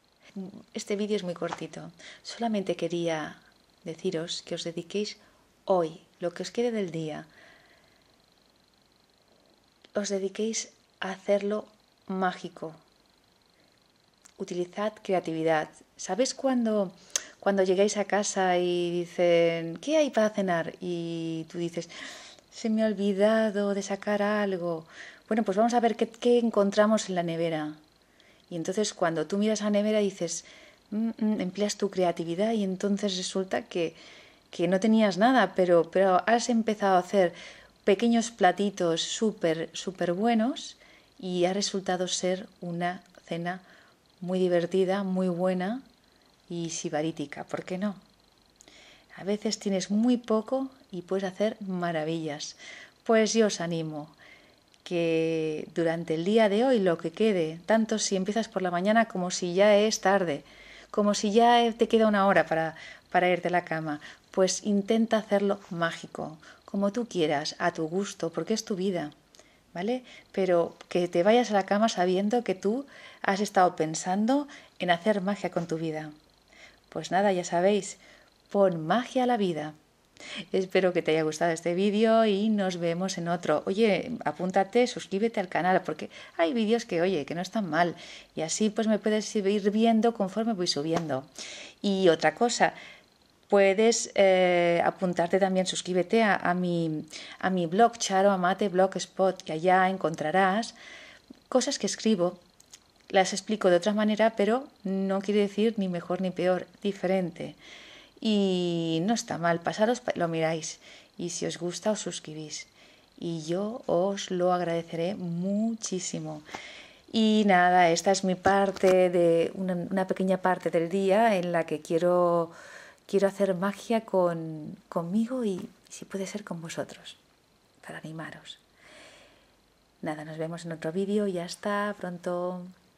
Este vídeo es muy cortito. Solamente quería deciros que os dediquéis hoy, lo que os quede del día, os dediquéis a hacerlo mágico. Utilizad creatividad. ¿Sabéis cuando, cuando llegáis a casa y dicen, ¿qué hay para cenar? Y tú dices, se me ha olvidado de sacar algo. Bueno, pues vamos a ver qué encontramos en la nevera. Y entonces cuando tú miras a nevera dices, mm, mm, empleas tu creatividad y entonces resulta que, que no tenías nada, pero, pero has empezado a hacer pequeños platitos súper, súper buenos y ha resultado ser una cena muy divertida, muy buena y sibarítica, ¿por qué no? A veces tienes muy poco y puedes hacer maravillas. Pues yo os animo que durante el día de hoy lo que quede, tanto si empiezas por la mañana como si ya es tarde, como si ya te queda una hora para, para irte a la cama, pues intenta hacerlo mágico, como tú quieras, a tu gusto, porque es tu vida, ¿vale? Pero que te vayas a la cama sabiendo que tú has estado pensando en hacer magia con tu vida. Pues nada, ya sabéis, pon magia a la vida. Espero que te haya gustado este vídeo y nos vemos en otro. Oye, apúntate, suscríbete al canal porque hay vídeos que, oye, que no están mal y así pues me puedes ir viendo conforme voy subiendo. Y otra cosa, puedes eh, apuntarte también, suscríbete a, mi, a mi blog Charo Amate Blogspot, que allá encontrarás cosas que escribo. Las explico de otra manera, pero no quiere decir ni mejor ni peor, diferente y no está mal, pasaros, lo miráis y si os gusta os suscribís y yo os lo agradeceré muchísimo. Y nada, esta es mi parte de una, pequeña parte del día en la que quiero, quiero hacer magia con, conmigo y si puede ser con vosotros, para animaros. Nada, nos vemos en otro vídeo y hasta pronto.